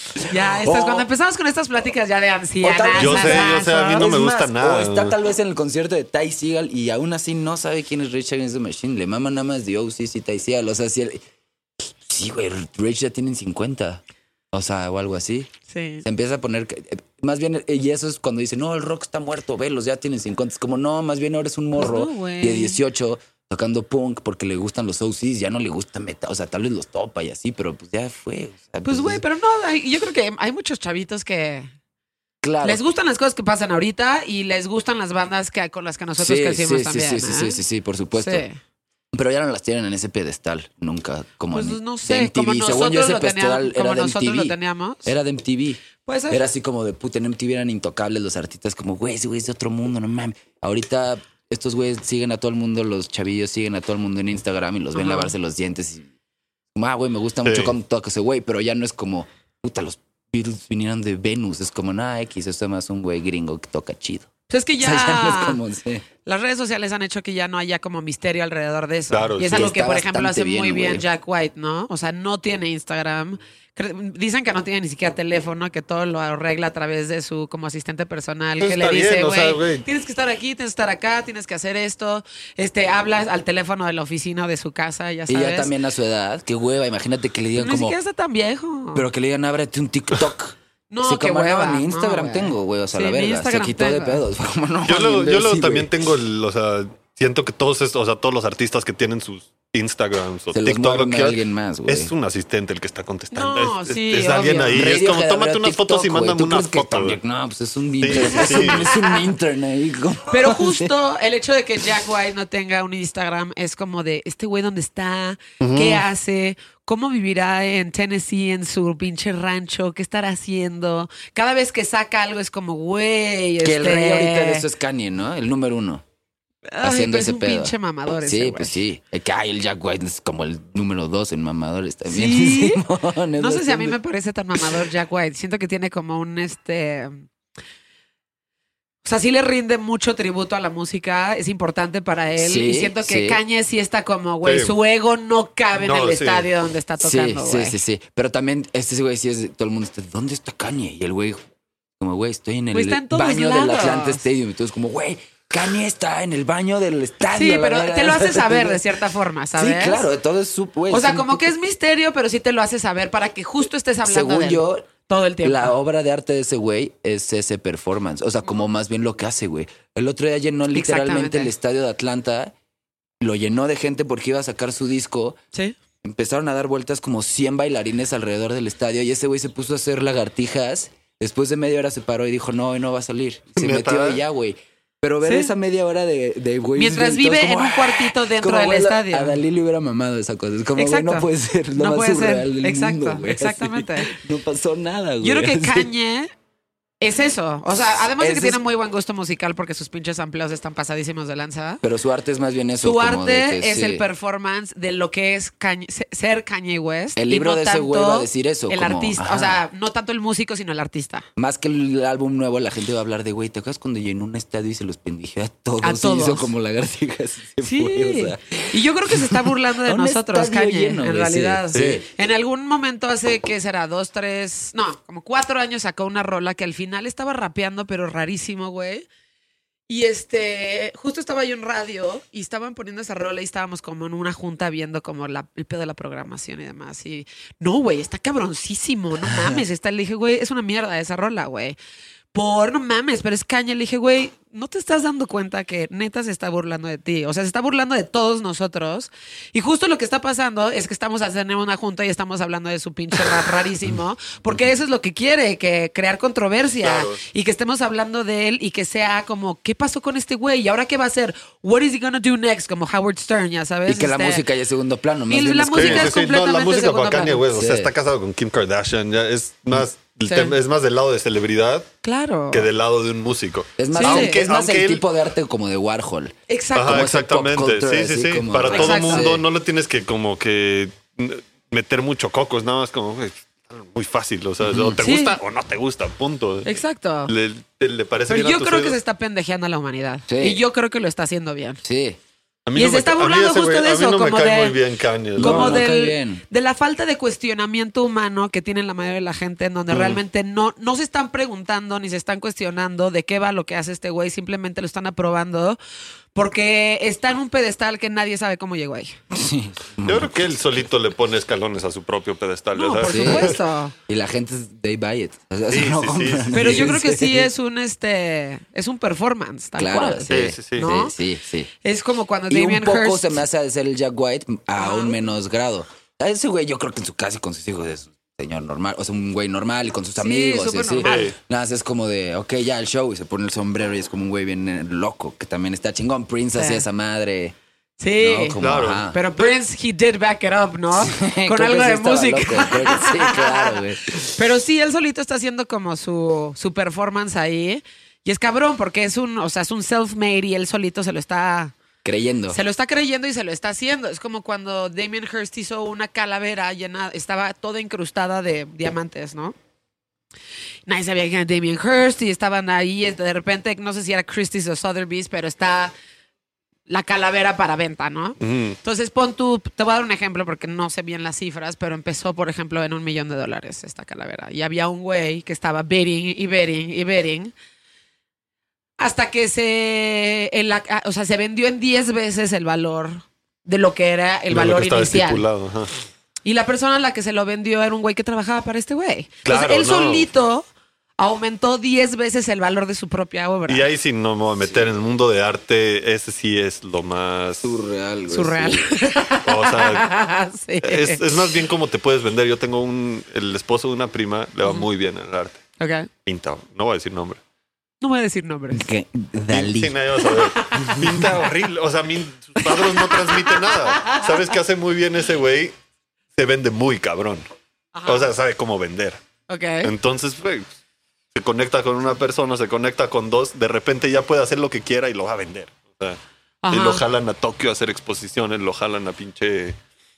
Ya, estas- O- cuando empezamos con estas pláticas ya de ancianas. O tal- Oh. Yo sé, yo sé, a mí no Es me gusta más, nada, O está güey. tal vez en el concierto de Ty Seagal y aún así no sabe quién es Rich Against the Machine. Le mama nada más de OCC y Ty Seagal. O sea, si el- sí, güey, Rich ya tienen 50. O sea, o algo así. Sí. Se empieza a poner. que- eh, Más bien, eh, y eso es cuando dicen, no, el rock está muerto, velos, ya tienen 50. Es como, no, más bien ahora es un morro no, güey. de 18 tocando punk porque le gustan los OCs, ya no le gusta metal. O sea, tal vez los topa y así, pero pues ya fue. o sea, Pues, güey, pero no, hay- yo creo que hay muchos chavitos que claro. les gustan las cosas que pasan ahorita y les gustan las bandas que con las que nosotros crecimos sí, también. sí, sí, sí, ¿eh? sí, sí, por supuesto. Sí. Pero ya no las tienen en ese pedestal nunca. Como Pues en- no de sé, como MTV. Según nosotros, yo, ese lo, pedestal teníamos, era como de nosotros lo MTV. teníamos. pues, Era de MTV. Puede ser. Era así como de puta, en MTV eran intocables los artistas, como, güey, ese güey es de otro mundo, no mames. Ahorita estos güeyes siguen a todo el mundo, los chavillos siguen a todo el mundo en Instagram y los ven Ajá. lavarse los dientes y Como, ah, güey, me gusta Sí. mucho cómo toca ese güey, pero ya no es como, puta, los Beatles vinieron de Venus. Es como, nada, X, esto es más un güey gringo que toca chido. Pues es que O ya, sea, ya no es como, sí. las redes sociales han hecho que ya no haya como misterio alrededor de eso. Claro, y es sí. algo que, Está por ejemplo, bastante hace muy bien, bien güey. Jack White, ¿no? O sea, no tiene Instagram. Cre- Dicen que no tiene ni siquiera teléfono, que todo lo arregla a través de su como asistente personal, Eso que le está dice, bien, o sea, güey, güey. tienes que estar aquí, tienes que estar acá, tienes que hacer esto. Este, hablas al teléfono de la oficina o de su casa, ya Y sabes. ya también a su edad, qué hueva, imagínate que le digan Ni como, siquiera está tan viejo. pero que le digan, ábrete un TikTok. No, Sí, qué como, no, hueva, ni Instagram no, güey. tengo, güey, o sea, Sí, la ni verga, se Instagram quitó de tengo. pedos. Fue como, no Yo, mames, lo, yo lo sí, güey. también tengo, el, o sea, siento que todos estos, o sea, todos los artistas que tienen sus Instagrams o Se los TikTok, mueven lo a que- alguien más, güey. es un asistente el que está contestando. No, es, es- sí, es alguien obvio. ahí. Radio es como, que tómate abrió unas TikTok, fotos y güey. mándame ¿Tú una crees que foto. también- güey. No, pues es un sí, intern. sí. es, un, es un intern ahí. como- Pero justo el hecho de que Jack White no tenga un Instagram es como de este güey dónde está, qué hace, cómo vivirá en Tennessee, en su pinche rancho, qué estará haciendo. Cada vez que saca algo es como, güey. Que el este, rey ahorita de eso es Kanye, ¿no? El número uno. ay, haciendo pero es ese un pedo. pinche mamador ese sí, güey. pues sí. Es que ay, el Jack White es como el número dos en mamadores también. Sí. Simón, es No sé si a mí bastante- me parece tan mamador Jack White. Siento que tiene como un este. O sea, sí le rinde mucho tributo a la música, es importante para él. Sí, y siento que sí. Kanye sí está como, güey, Sí. su ego no cabe en No, el sí. estadio donde está tocando, Sí, güey. sí, sí, sí. Pero también este güey sí es... Todo el mundo está... ¿Dónde está Kanye? Y el güey... Como, güey, estoy en el Güey, está en todos baño del lados. Atlanta Stadium. Y tú es como, güey, Kanye está en el baño del estadio. Sí, la pero verga. te lo hace saber de cierta forma, ¿sabes? Sí, claro, todo es su... güey, O sea, son- como que es misterio, pero sí te lo hace saber para que justo estés hablando Según de él yo, todo el tiempo. La obra de arte de ese güey es ese performance. O sea, como más bien lo que hace, güey. El otro día llenó literalmente Exactamente. el estadio de Atlanta. Lo llenó de gente porque iba a sacar su disco. Sí. Empezaron a dar vueltas como 100 bailarines alrededor del estadio. Y ese güey se puso a hacer lagartijas. Después de media hora se paró y dijo, no, hoy no va a salir. Y Se ¿Neta? metió y ya, güey. Pero ver Sí. esa media hora de, de güey. Mientras vive en un cuartito dentro del estadio. A Dalí le hubiera mamado esa cosa. Es como, güey, Exacto. no puede ser. Lo No más puede ser. surreal del Exacto, mundo, güey. Así, exactamente. No pasó nada, güey. Yo creo que Así. Kanye es eso. O sea, además de que Eso tiene es- muy buen gusto musical porque sus pinches amplios están pasadísimos de lanza. Pero su arte es más bien eso. Su como de arte que es sí. el performance de lo que es Kanye- se- ser Kanye West. El y libro no de ese tanto güey va a decir eso, El como, artista. ajá. O sea, no tanto el músico, sino el artista. Más que el álbum nuevo, la gente va a hablar de, güey, ¿te acuerdas cuando llenó un estadio y se los pendigió a todos? A y todos. hizo como lagartijas. y se Sí. fue, Pues, o sea. Y yo creo que se está burlando de Un nosotros, estadio Kanye, lleno, en güey, realidad. sí, sí. En algún momento hace, ¿qué será? Dos, tres, no, como cuatro años sacó una rola que al final estaba rapeando, pero rarísimo, güey. Y este, justo estaba yo en radio y estaban poniendo esa rola y estábamos como en una junta viendo como la, el pedo de la programación y demás. Y no, güey, está cabroncísimo, no mames. Está, le dije, güey, es una mierda esa rola, güey. Por no mames, pero es caña. Le dije, güey, no te estás dando cuenta que neta se está burlando de ti. O sea, se está burlando de todos nosotros. Y justo lo que está pasando es que estamos haciendo una junta y estamos hablando de su pinche rap rarísimo. Porque eso es lo que quiere, que crear controversia. Y que estemos hablando de él y que sea como, ¿qué pasó con este güey? ¿Y ahora qué va a hacer? ¿What is he gonna do next? Como Howard Stern, ya sabes. Y que la este, música ya es segundo plano. Más Y bien la es Sí, como- música sí, es sí, no, la Pues completamente música segundo para Kanye plano. West, o sea, Sí. está casado con Kim Kardashian, ya es más, el Sí. tema- es más del lado de celebridad Claro. que del lado de un músico. Es más, Sí. el- Aunque- es más el aunque él- tipo de arte como de Warhol. Exacto. Ajá, como ese pop exactamente. culture, sí, sí, así sí. como- Para todo Exacto. mundo Sí. no le tienes que como que n- meter mucho coco, es nada más como güey, muy fácil, o sea, o te Sí. gusta o no te gusta, punto. Exacto. Le, te- le parece Pero bien a yo tus creo que oídos. se está pendejeando a la humanidad. Sí. Y yo creo que lo está haciendo bien. Sí. A mí y no se me está ca- a mí burlando ese justo güey- de A eso, mí no me como cae de- muy bien Kanye. la Como no verdad. cae del, bien. de la falta de cuestionamiento humano que tiene la mayoría de la gente, en donde Mm. realmente no, no se están preguntando ni se están cuestionando de qué va lo que hace este güey, simplemente lo están aprobando porque está en un pedestal que nadie sabe cómo llegó ahí. Yo creo que él solito le pone escalones a su propio pedestal. No, ya por sabes. Sí. supuesto. Y la gente, they buy it. O sea, Sí, no sí, sí, compran. sí, Pero yo creo que sí es un este es un performance, tal Claro, cual. Sí, sí, sí, sí, sí. sí. ¿No? sí, sí. Es como cuando Y un Damien poco Hirst se me hace hacer el Jack White a Ajá. un menos grado. A ese güey, yo creo que en su casa y con sus hijos es un señor normal, o sea, un güey normal y con sus amigos. y súper así. normal. Nada más es como de, ok, ya el show y se pone el sombrero y es como un güey bien eh, loco, que también está chingón. Prince Sí. hacía esa madre. Sí. ¿no? Como, Claro. ajá. Pero Prince, he did back it up, ¿no? Con Creo que algo sí de estaba música. loco, creo que sí, claro, güey. Pero sí, él solito está haciendo como su, su performance ahí. Y es cabrón porque es un, o sea, es un self-made y él solito se lo está creyendo. Se lo está creyendo y se lo está haciendo. Es como cuando Damien Hirst hizo una calavera llena, estaba toda incrustada de diamantes, ¿no? Nadie sabía quién era Damien Hirst y estaban ahí. y De repente, no sé si era Christie's o Sotheby's, pero está la calavera para venta, ¿no? Ujú. Entonces, pon tú, te voy a dar un ejemplo porque no sé bien las cifras, pero empezó, por ejemplo, en un millón de dólares esta calavera. Y había un güey que estaba bidding y bidding y bidding hasta que se, en la- ah, o sea, se vendió en 10 veces el valor de lo que era el De lo valor que estaba inicial. estipulado, ajá. Y la persona a la que se lo vendió era un güey que trabajaba para este güey. Claro, Entonces, él no. solito aumentó 10 veces el valor de su propia obra. Y ahí sí no me voy a meter en el mundo de arte, ese sí es lo más... Surreal, pues, güey. Surreal. sí. O sea, Sí. es, es más bien como te puedes vender. Yo tengo un... El esposo de una prima le va muy bien al arte. Ok. Pinta, no voy a decir nombre. No voy a decir nombres. Que- Dalí. Sí, nadie va a saber. Pinta horrible. O sea, mi- sus cuadros no transmiten nada. ¿Sabes qué hace muy bien ese güey? Se vende muy cabrón. Ajá. ¿Eh? O sea, sabe cómo vender. Ok. Entonces, güey, se conecta con una persona, se conecta con dos, de repente ya puede hacer lo que quiera y lo va a vender. O sea, y Ajá. lo jalan a Tokio a hacer exposiciones, lo jalan a pinche...